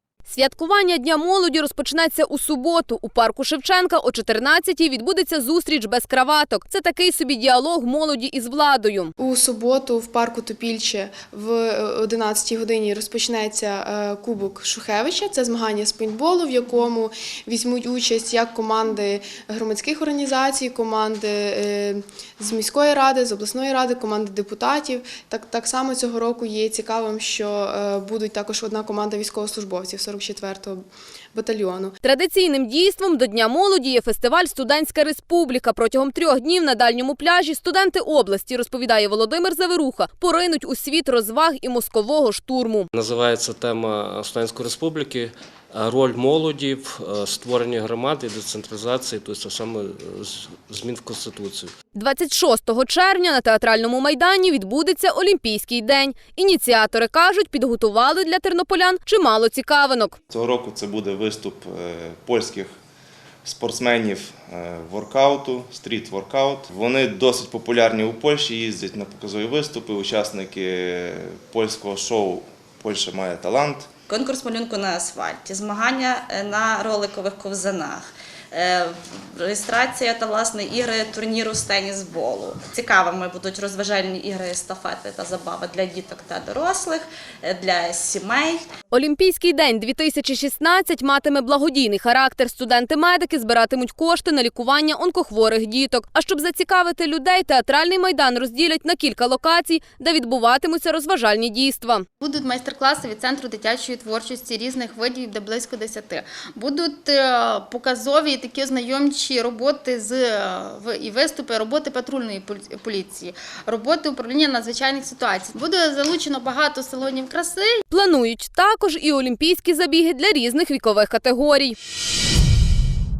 Святкування Дня молоді розпочнеться у суботу. У парку Шевченка о 14-й відбудеться зустріч без краваток. Це такий собі діалог молоді із владою. У суботу в парку Топільче в 11 годині розпочнеться е, Кубок Шухевича. Це змагання з пейнтболу, в якому візьмуть участь як команди громадських організацій, команди е, з міської ради, з обласної ради, команди депутатів. Так, само цього року є цікавим, що е, будуть також одна команда військовослужбовців 44-го батальйону. Традиційним дійством до Дня молоді є фестиваль Студентська республіка. Протягом трьох днів на дальньому пляжі студенти області, розповідає Володимир Заверуха, поринуть у світ розваг і мозкового штурму. Називається тема Студентської республіки роль молоді в е, створенні громади, децентралізації, тобто саме е, змін в Конституцію. 26 червня на театральному майдані відбудеться Олімпійський день. Ініціатори кажуть, підготували для тернополян чимало цікавинок. Цього року це буде виступ е, польських спортсменів воркауту, стріт-воркаут. Вони досить популярні у Польщі, їздять на показові виступи, учасники польського шоу Польща має талант. Конкурс малюнку на асфальті, змагання е, на роликових ковзанах, реєстрація та власне ігри турніру з тенісболу. Цікавими будуть розважальні ігри, естафети та забави для діток та дорослих, е, для сімей. Олімпійський день 2016 матиме благодійний характер. Студенти-медики збиратимуть кошти на лікування онкохворих діток. А щоб зацікавити людей, театральний майдан розділять на кілька локацій, де відбуватимуться розважальні дійства. Будуть майстер-класи від центру дитячої творчості різних видів, де близько 10. Будуть е, показові такі ознайомчі роботи з е, в- і виступи роботи патрульної полі- поліції, роботи управління надзвичайних ситуацій. Буде залучено багато салонів краси. Планують також і олімпійські забіги для різних вікових категорій.